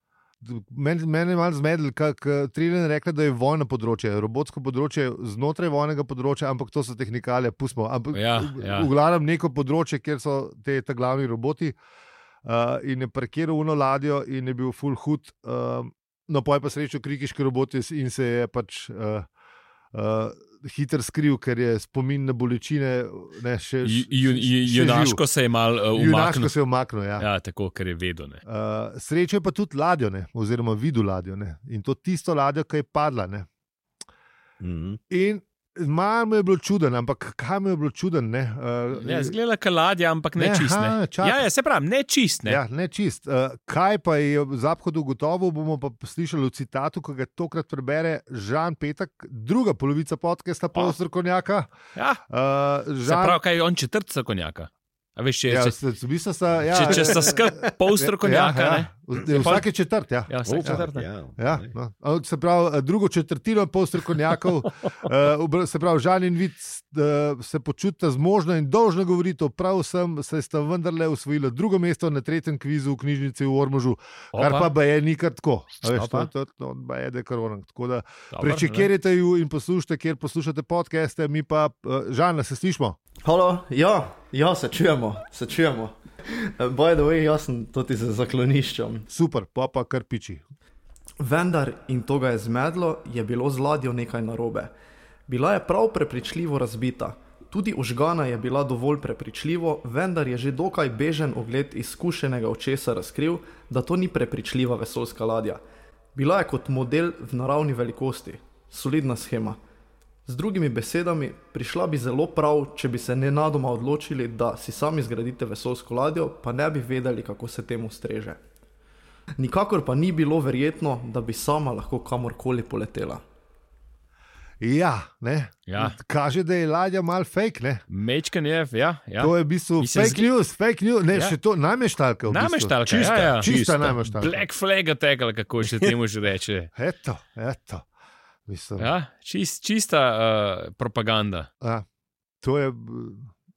D- Mene men je malo zmedel, kako Triljen reče, da je vojno področje, robotsko področje znotraj vojnega področja, ampak to so tehnikalije, pustimo. Ampak Ja, v- ja. v glavnem neko področje, kjer so te ta glavni roboti. Uh, in je prekiral uno ladjo, in je bil full hud, uh, no, pa je pa srečo krikiški robot iz- in se je pač uh, uh, hiter skril, ker je spomin na bolečine. Ne, še, Ju- še- ju- ju- eh, še živ. Junaško se je mal uh, umaknil. Junaško se je umaknil. Ja. Ja. Ja, tako, ker je vedel. ne. Uh, srečo je pa tudi ladjo, ne? oziroma videl ladjo. Ne? In to tisto ladjo, ki je padla. Ne? Mhm. In malo mi je bilo čuden, ampak kaj mi je bilo čuden? Ne, uh, Ja, zgleda kaladja, ampak ne Ne, aha, čistne. čakaj. Ja, ja, se pravi, ne čistne. Ja, ne čist. Uh, kaj pa je v zahodu gotovo, bomo pa slišali v citatu, ki ga tokrat prebere Žan Petek, druga polovica podcasta, pol strokovnjaka. Ja. Uh, Se Žan, pravi, kaj je on četrt srkonjaka. A veš, če, Ja, če, se- v bistvu sta, ja, če, če sta skupaj pol strokovnjaka, ja, ja, ja. V- je Vsake četrt, ja. ja, vsak četrt. ne. Ja, Ja, no. A, Se pravi, eh, drugo četrtino pol strokovnjakov, eh, obr- se pravi, Žan in Vid eh, se počutita zmožna in dolžna govoriti o prav vsem, saj sta vendarle osvojila drugo mesto na tretjem kvizu v knjižnici v Ormužu, kar Opa, pa baje ni kar tako. A Veš, to, Opa. to, to baje da koronak. Tako da dobro, ne. prečekirajte ju in poslušajte, kjer poslušate podcaste, mi pa, eh, Žan, a se slišmo. Halo, ja, ja, se čujemo, se čujemo. Boj, da veš, jaz sem tudi z zakloniščem. Super, pa pa kar piči. Vendar, in to ga je zmedlo, je bilo z ladjo nekaj narobe. Bila je prav prepričljivo razbita. Tudi ožgana je bila dovolj prepričljivo, vendar je že dokaj bežen ogled izkušenega očesa razkril, da to ni prepričljiva vesoljska ladja. Bila je kot model v naravni velikosti, solidna schema. Z drugimi besedami, prišla bi zelo prav, če bi se nenadoma odločili, da si sami zgradite vesoljsko ladjo, pa ne bi vedeli, kako se temu streže. Nikakor pa ni bilo verjetno, da bi sama lahko kamorkoli poletela. Ja, ne. Ja. Kaže, da je ladja mal fake, ne. Mečken je, ja. ja. To je v bistvu Mislim, fake zgli- news, fake news, ne, Ja. še to nameštalka. v bistvu. Nameštalka, Čista, ja, ja. Čista Čista. najmaštalka. Black flag attack, ali kako še temu že reče. Eto, eto. Mislim, ja. Ja, čist, čista uh, propaganda, a, to je eh,